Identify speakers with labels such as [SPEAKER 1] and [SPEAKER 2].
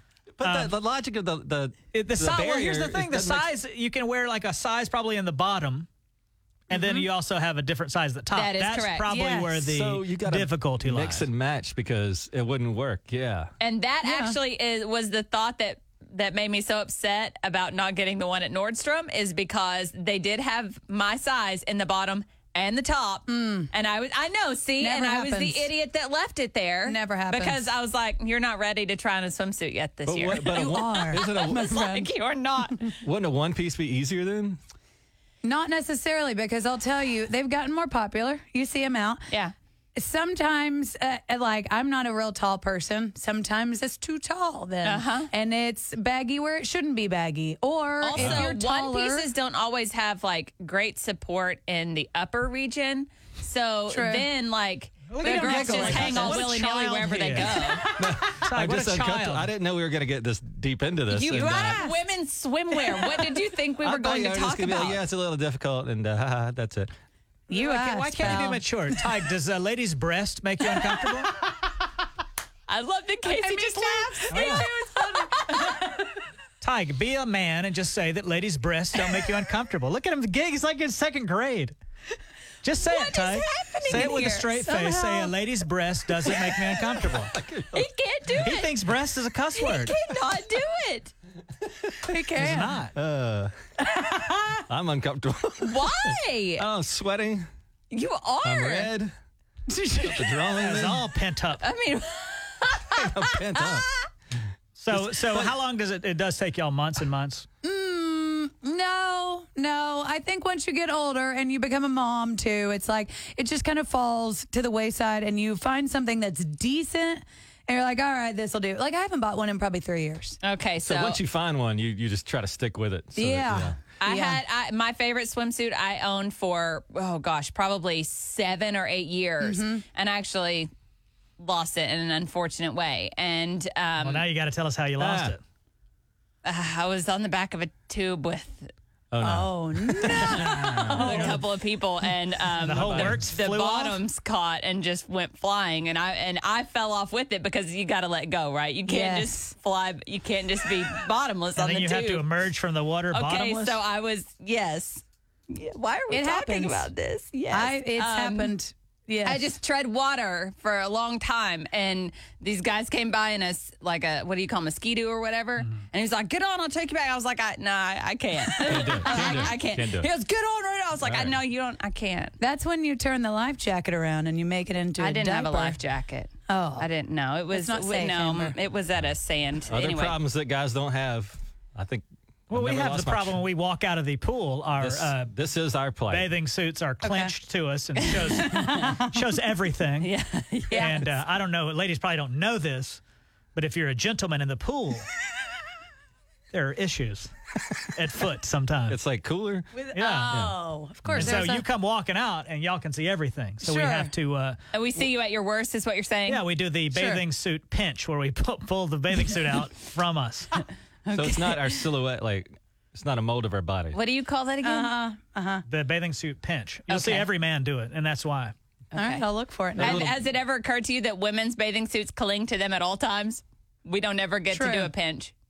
[SPEAKER 1] But the, the logic of the the,
[SPEAKER 2] it, the, size? Well, here's the
[SPEAKER 1] barrier,
[SPEAKER 2] thing:
[SPEAKER 1] it
[SPEAKER 2] the
[SPEAKER 1] doesn't make-
[SPEAKER 2] size you can wear like a size probably in the bottom, and then you also have a different size at the top.
[SPEAKER 3] That is
[SPEAKER 2] That's
[SPEAKER 3] correct.
[SPEAKER 2] probably
[SPEAKER 4] Yes.
[SPEAKER 2] where the
[SPEAKER 1] so you got
[SPEAKER 2] difficulty
[SPEAKER 1] mix
[SPEAKER 2] lies.
[SPEAKER 1] and match because it wouldn't work. Yeah.
[SPEAKER 3] And that actually is, was the thought that that made me so upset about not getting the one at Nordstrom is because they did have my size in the bottom and the top, and I was I know see,
[SPEAKER 4] Hmm. Never
[SPEAKER 3] and I was
[SPEAKER 4] happens.
[SPEAKER 3] the idiot that left it there.
[SPEAKER 4] Never happens.
[SPEAKER 3] because I was like, you're not ready to try on a swimsuit yet this
[SPEAKER 1] But
[SPEAKER 3] year.
[SPEAKER 1] what, but a, one-
[SPEAKER 4] are.
[SPEAKER 1] Isn't a,
[SPEAKER 3] It's like you're not.
[SPEAKER 1] wouldn't a one piece be easier then?
[SPEAKER 4] Not necessarily, because I'll tell you, they've gotten more popular. You see them out.
[SPEAKER 3] Yeah.
[SPEAKER 4] sometimes uh, like i'm not a real tall person sometimes it's too tall then
[SPEAKER 3] Uh-huh.
[SPEAKER 4] and it's baggy where it shouldn't be baggy or
[SPEAKER 3] Also,
[SPEAKER 4] if you're taller,
[SPEAKER 3] one pieces don't always have like great support in the upper region, so
[SPEAKER 4] True.
[SPEAKER 3] then like
[SPEAKER 2] Look
[SPEAKER 3] the
[SPEAKER 2] at him
[SPEAKER 3] girls just
[SPEAKER 2] giggling.
[SPEAKER 3] hang all
[SPEAKER 2] What a
[SPEAKER 3] willy nilly
[SPEAKER 2] child
[SPEAKER 3] wherever they
[SPEAKER 2] he
[SPEAKER 3] go.
[SPEAKER 2] is.
[SPEAKER 1] I'm
[SPEAKER 2] what
[SPEAKER 1] just
[SPEAKER 2] a
[SPEAKER 1] uncomfortable.
[SPEAKER 2] child.
[SPEAKER 1] I didn't know we were gonna get this deep into this.
[SPEAKER 3] You
[SPEAKER 1] and, uh,
[SPEAKER 3] brought up women's swimwear. What did you think we
[SPEAKER 1] I
[SPEAKER 3] were
[SPEAKER 1] thought
[SPEAKER 3] going
[SPEAKER 1] you were
[SPEAKER 3] to
[SPEAKER 1] just
[SPEAKER 3] talk
[SPEAKER 1] gonna be
[SPEAKER 3] about?
[SPEAKER 1] Like, yeah, it's a little difficult, and uh, haha, that's it.
[SPEAKER 4] you
[SPEAKER 2] Why
[SPEAKER 4] asked,
[SPEAKER 2] can't, why can't you
[SPEAKER 4] pal.
[SPEAKER 2] be mature? Tyke, does a lady's breast make you uncomfortable?
[SPEAKER 3] I love that Casey just laughs.
[SPEAKER 2] Tyke, be a man and just say that ladies' breasts don't make you uncomfortable. Look at him gig. He's like in second grade. Just say it, Tyke.
[SPEAKER 3] happening
[SPEAKER 2] Say it with a
[SPEAKER 3] here?
[SPEAKER 2] straight face. Say a lady's breast doesn't make me uncomfortable.
[SPEAKER 3] He can't do
[SPEAKER 2] he
[SPEAKER 3] it.
[SPEAKER 2] thinks breast is a cuss word.
[SPEAKER 3] He cannot do it.
[SPEAKER 4] Who cares?
[SPEAKER 2] It's not.
[SPEAKER 1] Uh, I'm uncomfortable.
[SPEAKER 3] Why?
[SPEAKER 1] oh, I'm sweating.
[SPEAKER 3] you are.
[SPEAKER 1] I'm red. Got the drawing
[SPEAKER 2] It's
[SPEAKER 1] in.
[SPEAKER 2] all pent up.
[SPEAKER 3] I mean,
[SPEAKER 1] I'm pent up.
[SPEAKER 2] So, so how long does it? It does take y'all months and months.
[SPEAKER 4] No, no. I think once you get older and you become a mom too, it's like it just kind of falls to the wayside and you find something that's decent and you're like, all right, this will do. Like I haven't bought one in probably three years.
[SPEAKER 3] okay, so,
[SPEAKER 1] So once you find one, you you just try to stick with it. So that,
[SPEAKER 4] Yeah.
[SPEAKER 3] I
[SPEAKER 4] Yeah.
[SPEAKER 3] had I, my favorite swimsuit I owned for oh gosh, probably seven or eight years,
[SPEAKER 2] Mm-hmm.
[SPEAKER 3] and I actually lost it in an unfortunate way. And um,
[SPEAKER 2] Well, now you got to tell us how you lost
[SPEAKER 1] Ah.
[SPEAKER 2] it.
[SPEAKER 3] I was on the back of a tube with
[SPEAKER 4] Oh no.
[SPEAKER 3] a couple of people, and um,
[SPEAKER 2] Oh. The whole works
[SPEAKER 3] the
[SPEAKER 2] flew off?
[SPEAKER 3] bottoms caught and just went flying and i and i fell off with it because you got to let go right you can't
[SPEAKER 4] Yes.
[SPEAKER 3] just fly you can't just be bottomless
[SPEAKER 2] And
[SPEAKER 3] on
[SPEAKER 2] then
[SPEAKER 3] the
[SPEAKER 2] you
[SPEAKER 3] tube
[SPEAKER 2] have to emerge from the water
[SPEAKER 3] okay
[SPEAKER 2] bottomless.
[SPEAKER 3] so i was yes Yeah, why are we
[SPEAKER 4] It
[SPEAKER 3] talking
[SPEAKER 4] happens.
[SPEAKER 3] about this yes
[SPEAKER 4] I, it's
[SPEAKER 3] Um,
[SPEAKER 4] happened. Yes.
[SPEAKER 3] I just tread water for a long time, and these guys came by in a s- like a what do you call 'em, mosquito or whatever, and he was like, "Get on, I'll take you back." I was like, "I no, I, I can't.
[SPEAKER 1] do it. Mm-hmm. Can't do
[SPEAKER 3] I,
[SPEAKER 1] it.
[SPEAKER 3] I can't."
[SPEAKER 1] Can't do it.
[SPEAKER 3] He goes, "Get on right now." I was like,
[SPEAKER 1] All
[SPEAKER 3] "I
[SPEAKER 1] right.
[SPEAKER 3] know you don't. I can't."
[SPEAKER 4] That's when you turn the life jacket around and you make it into. I
[SPEAKER 3] I didn't have a
[SPEAKER 4] diaper.
[SPEAKER 3] life jacket.
[SPEAKER 4] Oh.
[SPEAKER 3] I didn't know. It was
[SPEAKER 4] That's not safe,
[SPEAKER 3] no,
[SPEAKER 4] Amber.
[SPEAKER 3] it was at a sand.
[SPEAKER 1] Other
[SPEAKER 3] anyway,
[SPEAKER 1] problems that guys don't have, I think. I've
[SPEAKER 2] Well, we
[SPEAKER 1] never
[SPEAKER 2] have the
[SPEAKER 1] lost my-
[SPEAKER 2] problem when we walk out of the pool. Our
[SPEAKER 1] This,
[SPEAKER 2] uh,
[SPEAKER 1] this is our play.
[SPEAKER 2] bathing suits are clenched to us and shows shows everything. Yeah, And uh, I don't know, ladies probably don't know this, but if you're a gentleman in the pool, there are issues at foot sometimes.
[SPEAKER 1] It's like cooler.
[SPEAKER 2] yeah.
[SPEAKER 4] Oh, of course.
[SPEAKER 2] And so
[SPEAKER 4] there's
[SPEAKER 2] you
[SPEAKER 4] a-
[SPEAKER 2] come walking out and y'all can see everything. So we
[SPEAKER 4] Sure.
[SPEAKER 2] have to. Uh,
[SPEAKER 3] And we see you at your worst, is what you're saying.
[SPEAKER 2] yeah, we do the
[SPEAKER 4] Sure.
[SPEAKER 2] bathing suit pinch where we pull, pull the bathing suit out from us.
[SPEAKER 1] So it's not our silhouette, like, it's not a mold of our body.
[SPEAKER 3] What do you call that again?
[SPEAKER 1] Uh-huh.
[SPEAKER 2] The bathing suit pinch. You'll see
[SPEAKER 3] Okay.
[SPEAKER 2] every man do it, and that's why.
[SPEAKER 4] All right, I'll look for it.
[SPEAKER 3] Have, has it ever occurred to you that women's bathing suits cling to them at all times? We don't ever get
[SPEAKER 4] True.
[SPEAKER 3] to do a pinch.